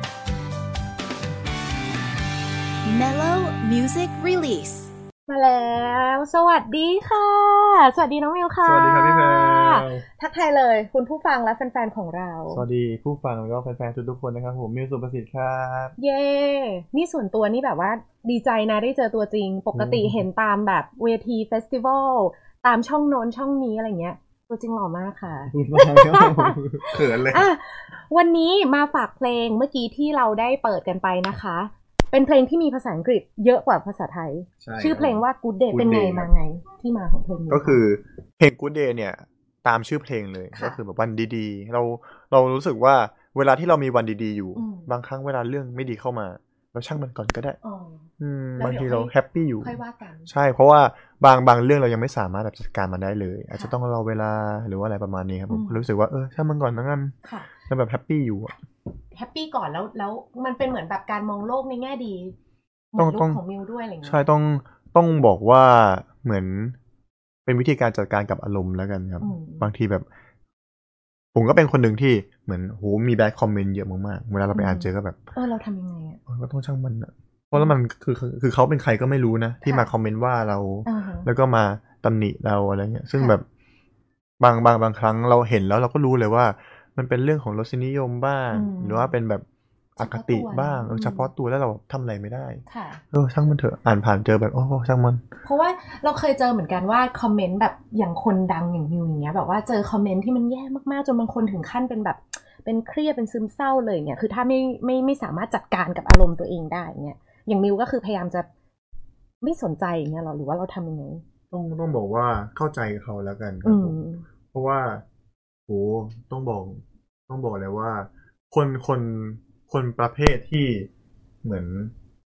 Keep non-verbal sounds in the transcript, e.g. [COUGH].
Mellow Music Release มาแล้ว สวัสดีค่ะ สวัสดีน้องมิวค่ะ สวัสดีครับพี่เพล ทักทายเลยคุณผู้ฟังและแฟนๆของเรา สวัสดีผู้ฟังแล้วก็แฟนๆทุกๆคนนะครับผมมิวสุประสิทธิ์ครับ เย้นี่ส่วนตัวนี่แบบว่าดีใจนะได้เจอตัวจริง ปกติ อืม เห็นตามแบบเวทีเฟสติวัลตามช่องโน้นช่องนี้อะไรเงี้ย ตัวจริงหล่อมาก [LAUGHS] ค่ะ เขินเลย อ่ะวันนี้มาฝากเพลงเมื่อกี้ที่เราได้เปิดกันไปนะคะ เป็นเพลงที่มีภาษาอังกฤษเยอะกว่าภาษาไทย ใช่ ชื่อเพลงว่า Good Day Good เป็นไง Day มาไงที่มาของเพลงนี้ ก็คือเพลง Good Day เนี่ย ตามชื่อเพลงเลย ค่ะ ก็คือแบบวันดีๆ เราเรารู้สึกว่าเวลาที่เรามีวันดีๆอยู่ อืม บางครั้งเวลาเรื่องไม่ดีเข้ามา เราช่างมันก่อนก็ได้ อ๋อ อืม แล้ว บาง เดี๋ยว ทีเรา ค่อย แฮปปี้อยู่ ค่อยว่ากัน ใช่ เพราะว่าบางบางเรื่องเรายังไม่สามารถแบบจัดการมันได้เลย อาจจะต้องรอเวลาหรือว่าอะไรประมาณนี้ครับผม อืม รู้สึกว่าเออช่างมันก่อนนะงั้น ค่ะ เราแบบแฮปปี้อยู่อะ แฮปปี้ก่อนแล้วแล้วมันเป็นเหมือนแบบการมองโลกในแง่ดีเหมือต้อง นลู ต้อก ง ของมิวด้วยอะไรเงี้ย ใช่ต้องต้องบอกว่าเหมือนเป็นวิธีการจัดการกับอารมณ์แล้วกันครับ อืม บางทีแบบ ผมก็เป็นคนหนึ่งที่เหมือนโหมีแบดคอมเมนต์เยอะมากๆเวลาเราไป อืม อ่านเจอก็แบบ เออเราทำยังไงอ่ะ เออก็ต้องช่างมันอะเพราะแล้วมันคือคือคือเขาเป็นใครก็ไม่รู้นะ ที่ ค่ะ มาคอมเมนต์ว่าเรา อ่าฮะ แล้วก็มาตำหนิเราอะไรเงี้ย ซึ่ง ค่ะ แบบบางบางบางครั้งเราเห็นแล้วเราก็รู้เลยว่า มันเป็นเรื่องของรสนิยมบ้าง อืม หรือว่าเป็นแบบอคติบ้างเออ เฉ เฉ พาะ พาะ ตั ตัว วแล้วเราทำอะไรไม่ได้ ค่ะ เออช่างมันเถอะอ่านผ่านเจอแบบโอ้โหช่างมัน เพราะว่าเราเคยเจอเหมือนกันว่าคอมเมนต์แบบอย่างคนดังอย่างมิวอย่างเงี้ยแบบว่าเจอคอมเมนต์ที่มันแย่มากๆ จนบางคนถึงขั้นเป็นแบบ เป็นเครียดเป็นซึมเศร้าเลยเนี่ยคือถ้าไม่ไม่ไม่สามารถจัดการกับอารมณ์ตัวเองได้เนี่ยอย่างมิวก็คือพยายามจะไม่สนใจอย่างเงี้ยหรอหรือว่าเราทำยังไง ต้องต้องบอกว่าเข้าใจเขาแล้วกันครั อื บ ม ผมเพราะว่าโหต้องบอก ต้องบอกเลยว่า คนคนคนประเภทที่เหมือน